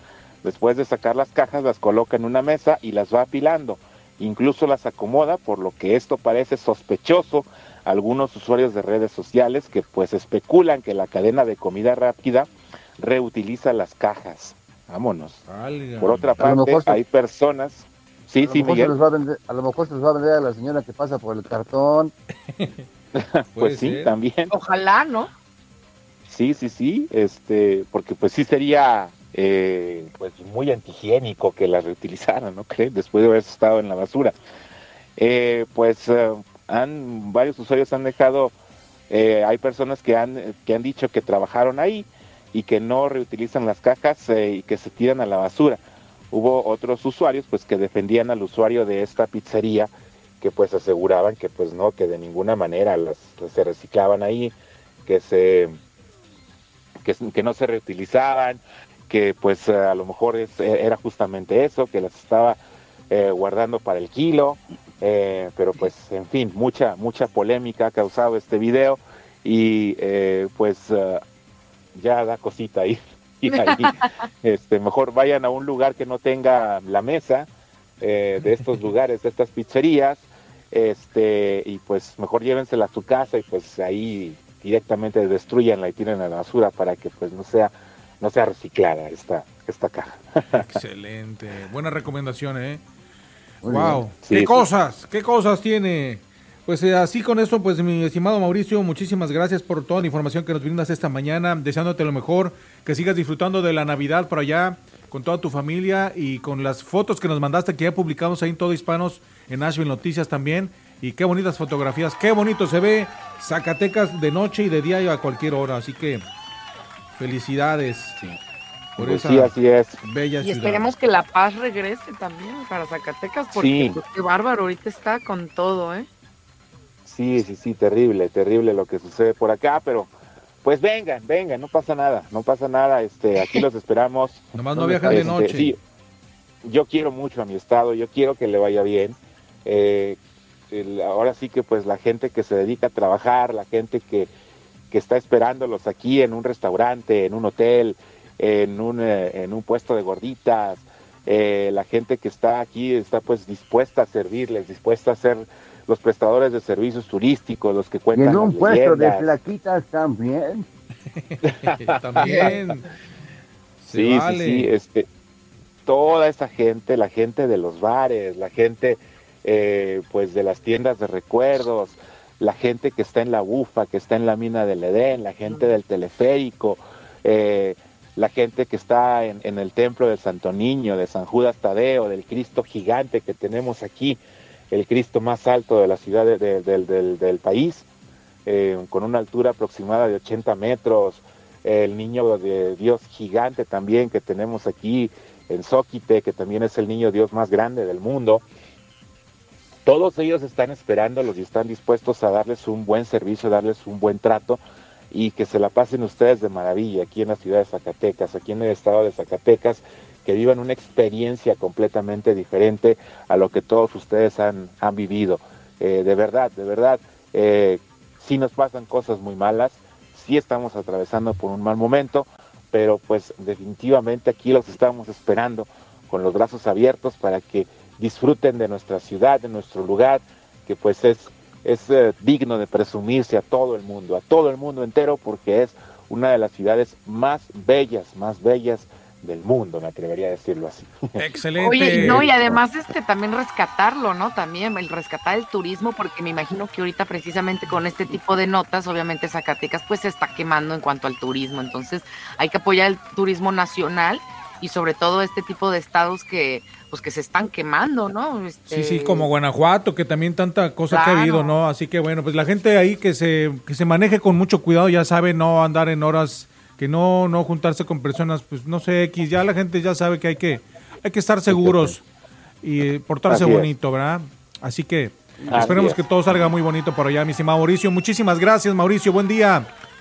Después de sacar las cajas las coloca en una mesa y las va apilando. Incluso las acomoda, por lo que esto parece sospechoso algunos usuarios de redes sociales que pues especulan que la cadena de comida rápida reutiliza las cajas. Vámonos. Válgame. Por otra parte, se- hay personas... Sí, a, lo sí, mejor se Miguel. los va a, vender, a lo mejor se los va a vender a la señora que pasa por el cartón. Pues sí, ser. también. Ojalá, ¿no? Sí, sí, sí, este, porque pues sí sería eh, pues muy antihigiénico que las reutilizaran, ¿no creen? Después de haber estado en la basura. Eh, pues eh, han, varios usuarios han dejado, eh, hay personas que han, que han dicho que trabajaron ahí y que no reutilizan las cajas eh, y que se tiran a la basura. Hubo otros usuarios pues que defendían al usuario de esta pizzería que pues aseguraban que pues no, que de ninguna manera las, se reciclaban ahí, que se que, no se reutilizaban, que pues a lo mejor eh, era justamente eso, que las estaba eh, guardando para el kilo, eh, pero pues en fin, mucha, mucha polémica ha causado este video y eh, pues eh, ya da cosita ir, ir ahí. Este, mejor vayan a un lugar que no tenga la mesa eh, de estos lugares, de estas pizzerías, este, y pues mejor llévensela a su casa y pues ahí directamente destruyanla y tiren a la basura para que pues no sea no sea reciclada esta esta caja. Excelente. Buena recomendación, ¿eh? Muy wow. bien. Sí, ¿Qué sí. cosas? ¿Qué cosas tiene? Pues eh, así con esto, pues mi estimado Mauricio, muchísimas gracias por toda la información que nos brindas esta mañana, deseándote lo mejor, que sigas disfrutando de la Navidad por allá con toda tu familia y con las fotos que nos mandaste que ya publicamos ahí en Todo Hispanos, en Nashville Noticias también. Y qué bonitas fotografías, qué bonito se ve Zacatecas de noche y de día y a cualquier hora. Así que felicidades por Pues esa sí, así es. bella Y ciudad. esperemos que La Paz regrese también para Zacatecas, porque Sí. pues, qué bárbaro, ahorita está con todo, ¿eh? Sí, sí, sí, terrible, terrible lo que sucede por acá, pero pues vengan, vengan, no pasa nada, no pasa nada, este, aquí los esperamos. Nomás no ¿Dónde viajan de Este, noche. sí, yo quiero mucho a mi estado, yo quiero que le vaya bien. Eh, el- ahora sí que pues la gente que se dedica a trabajar, la gente que, que está esperándolos aquí en un restaurante, en un hotel, en un, eh, en un puesto de gorditas, eh, la gente que está aquí está pues dispuesta a servirles, dispuesta a ser los prestadores de servicios turísticos, los que Y cuentan en un las puesto de flaquitas también. También. Se Sí, vale. sí, sí, este, toda esa gente, la gente de los bares, la gente eh, pues de las tiendas de recuerdos, la gente que está en la bufa, que está en la mina del Edén, la gente del teleférico, eh, la gente que está en, el templo del Santo Niño, de San Judas Tadeo, del Cristo gigante que tenemos aquí, el Cristo más alto de la ciudad de- de- del- del- del país, eh, con una altura aproximada de 80 metros, el niño de Dios gigante también que tenemos aquí en Zóquite, que también es el niño Dios más grande del mundo. Todos ellos están esperándolos y están dispuestos a darles un buen servicio, darles un buen trato y que se la pasen ustedes de maravilla aquí en la ciudad de Zacatecas, aquí en el estado de Zacatecas, que vivan una experiencia completamente diferente a lo que todos ustedes han, han vivido. Eh, de verdad, de verdad, eh, sí nos pasan cosas muy malas, sí estamos atravesando por un mal momento, pero pues definitivamente aquí los estamos esperando con los brazos abiertos para que disfruten de nuestra ciudad, de nuestro lugar, que pues es, es eh, digno de presumirse a todo el mundo, a todo el mundo entero, porque es una de las ciudades más bellas, más bellas del mundo, me atrevería a decirlo así. Excelente. Oye, no, y además este también rescatarlo, ¿no? También el rescatar el turismo, porque me imagino que ahorita precisamente con este tipo de notas, obviamente Zacatecas pues se está quemando en cuanto al turismo, entonces hay que apoyar el turismo nacional y sobre todo este tipo de estados que pues que se están quemando, ¿no? Este... Sí, sí, como Guanajuato, que también tanta cosa que ha habido, ¿no? Así que bueno, pues la gente ahí que se, que se maneje con mucho cuidado, ya sabe, no andar en horas, que no, no juntarse con personas, pues no sé, X, ya la gente ya sabe que hay que, hay que estar seguros y eh, portarse bonito, ¿verdad? Así que Así esperemos es. que todo salga muy bonito por allá, mi estimado Mauricio. Muchísimas gracias, Mauricio, buen día.